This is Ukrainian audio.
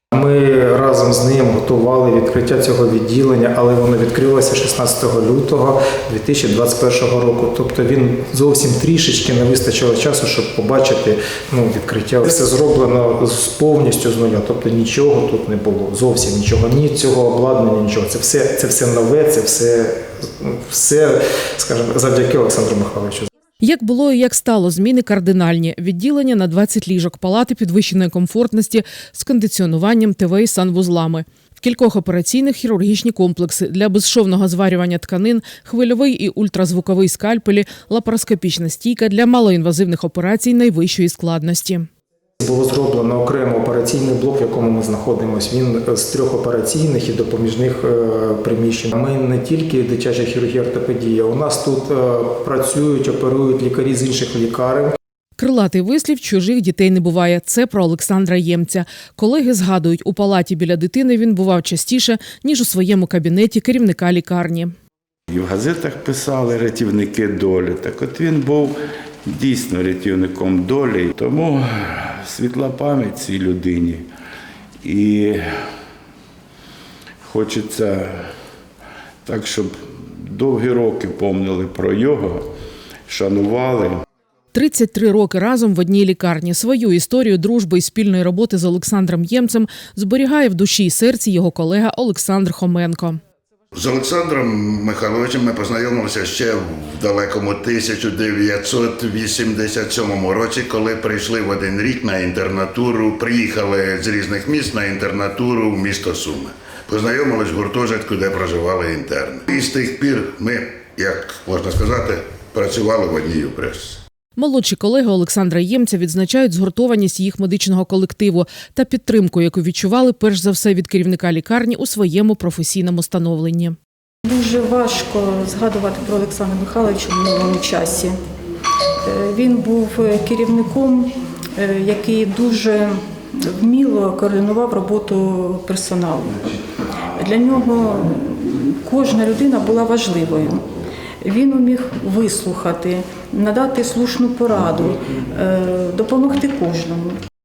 Ми разом з ним готували відкриття цього відділення, але воно відкрилося 16 лютого 2021 року. Тобто він зовсім трішечки не вистачило часу, щоб побачити ну, відкриття. Все зроблено з повністю з нуля, тобто нічого тут не було. Зовсім нічого. Ні цього обладнання, нічого. Це все, це все нове, це все, все, скажімо, завдяки Олександру Михайловичу. Як було і як стало, зміни кардинальні. Відділення на 20 ліжок, палати підвищеної комфортності з кондиціонуванням ТВ і санвузлами. В кількох операційних хірургічні комплекси для безшовного зварювання тканин, хвильовий і ультразвуковий скальпелі, лапароскопічна стійка для малоінвазивних операцій найвищої складності. Було зроблено окремо операційний блок, в якому ми знаходимося. Він з трьох операційних і допоміжних е, приміщень. Ми не тільки дитяча хірургія ортопедія. У нас тут е, працюють, оперують лікарі з інших лікарень. Крилатий вислів чужих дітей не буває. Це про Олександра Ємця. Колеги згадують, у палаті біля дитини він бував частіше ніж у своєму кабінеті керівника лікарні. І в газетах писали рятівники долі. Так от він був дійсно рятівником долі. Тому світла пам'ять цій людині. І хочеться так, щоб довгі роки помнили про його, шанували. 33 роки разом в одній лікарні. Свою історію дружби і спільної роботи з Олександром Ємцем зберігає в душі і серці його колега Олександр Хоменко. З Олександром Михайловичем ми познайомилися ще в далекому 1987 році, коли прийшли в один рік на інтернатуру, приїхали з різних міст на інтернатуру в місто Суми. Познайомились в гуртожитку, де проживали інтерни. І з тих пір ми, як можна сказати, працювали в одній упряжці. Молодші колеги Олександра Ємця відзначають згуртованість їх медичного колективу та підтримку, яку відчували перш за все від керівника лікарні у своєму професійному становленні. Дуже важко згадувати про Олександра Михайловича в минулому часі. Е, Він був керівником, е, який дуже вміло координував роботу персоналу. Для нього кожна людина була важливою. Він уміг вислухати, надати слушну пораду, е, допомогти кожному.